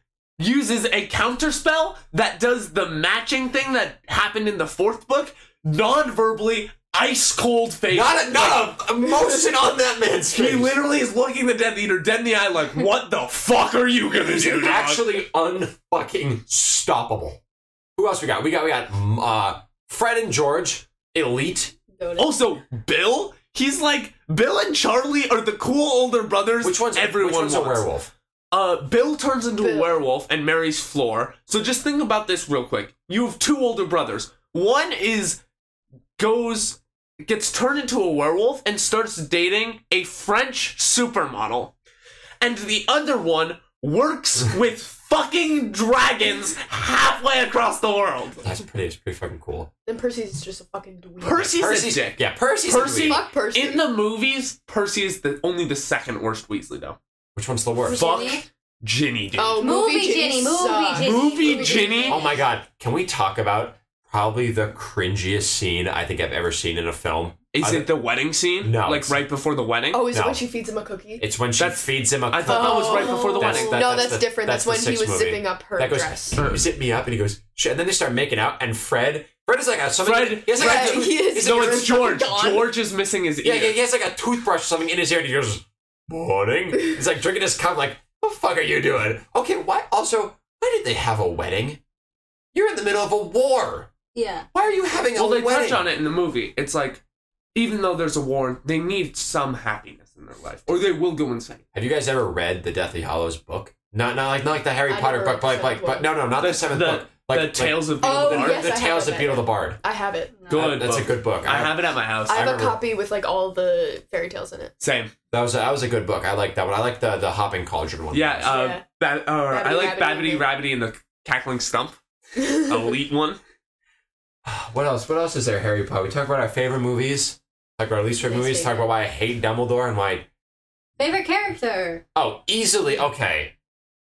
uses a counter spell that does the matching thing that happened in the fourth book, non-verbally, ice cold face. Not a, not a emotion on that man's face. he literally is looking the Death Eater dead in the eye, like, "What the fuck are you gonna do?" He's dog?" actually unfucking stoppable. Who else we got? We got we got mm, uh, Fred and George, elite. Noted. also Bill. He's like Bill and Charlie are the cool older brothers. Which one's everyone Which one's wants. a werewolf? Uh, Bill turns into a Bill. werewolf and marries Floor. So just think about this real quick. You have two older brothers. One is goes gets turned into a werewolf and starts dating a French supermodel, and the other one works with fucking dragons halfway across the world. That's pretty. It's pretty fucking cool. Then Percy's just a fucking dweeb. Percy's, a dick. yeah. Percy's Percy. Percy Fuck Percy. In the movies, Percy is the only the second worst Weasley though. Which one's the worst? Fuck Ginny? Ginny, dude. oh, Movie movie Ginny, movie sucks. Ginny. Movie Ginny. Oh my god! Can we talk about probably the cringiest scene I think I've ever seen in a film? Is Other- it the wedding scene? No, Like it's- right before the wedding? Oh, is No. it when she feeds him a cookie? It's when she That's- feeds him a. I thought that was right before the That's- wedding. that- no, that's that's, the- different. that's That's, the when he sixth was movie. zipping up her that goes. dress. "You Zip me up, and he goes. Shit. And then they start making out, and Fred. Fred is like a something. Fred- he has like Fred- a, he is- he's no, like a- it's George. Don. George is missing his ear. Yeah, yeah, he has like a toothbrush or something in his ear, and he goes, "Morning." He's like drinking his cup, like, "What the fuck are you doing?" Okay, why? Also, why did they have a wedding? You're in the middle of a war. Oh Yeah. Why are you having a Well, they wedding? touch on it in the movie. It's like, even though there's a war, they need some happiness in their life, or they will go insane. Have you guys ever read the Deathly Hollows book? Not, not like not like the Harry I Potter never book, but read like, like the but seventh no, no, not the, The- seventh the- book. Like the Tales of Beetle Oh, the Bard. like, Yes, the I have Tales of it. Beetle the Bard. I have it. Good. That's a book. good book. I have it at my house. I have a remember. copy with like all the fairy tales in it. Same. That was a, that was a good book. I like that one. I like the the hopping cauldron one. Yeah. Uh, Yeah. Ba- uh, I Babbity like Rabbity Babbity Rabbity and the Cackling Stump. oh. Elite one. What else? What else is there? Harry Potter. We talk about our favorite movies. Talk about our least favorite Least movies. Talk favorite. about why I hate Dumbledore and why. Favorite character. Oh, easily. Okay.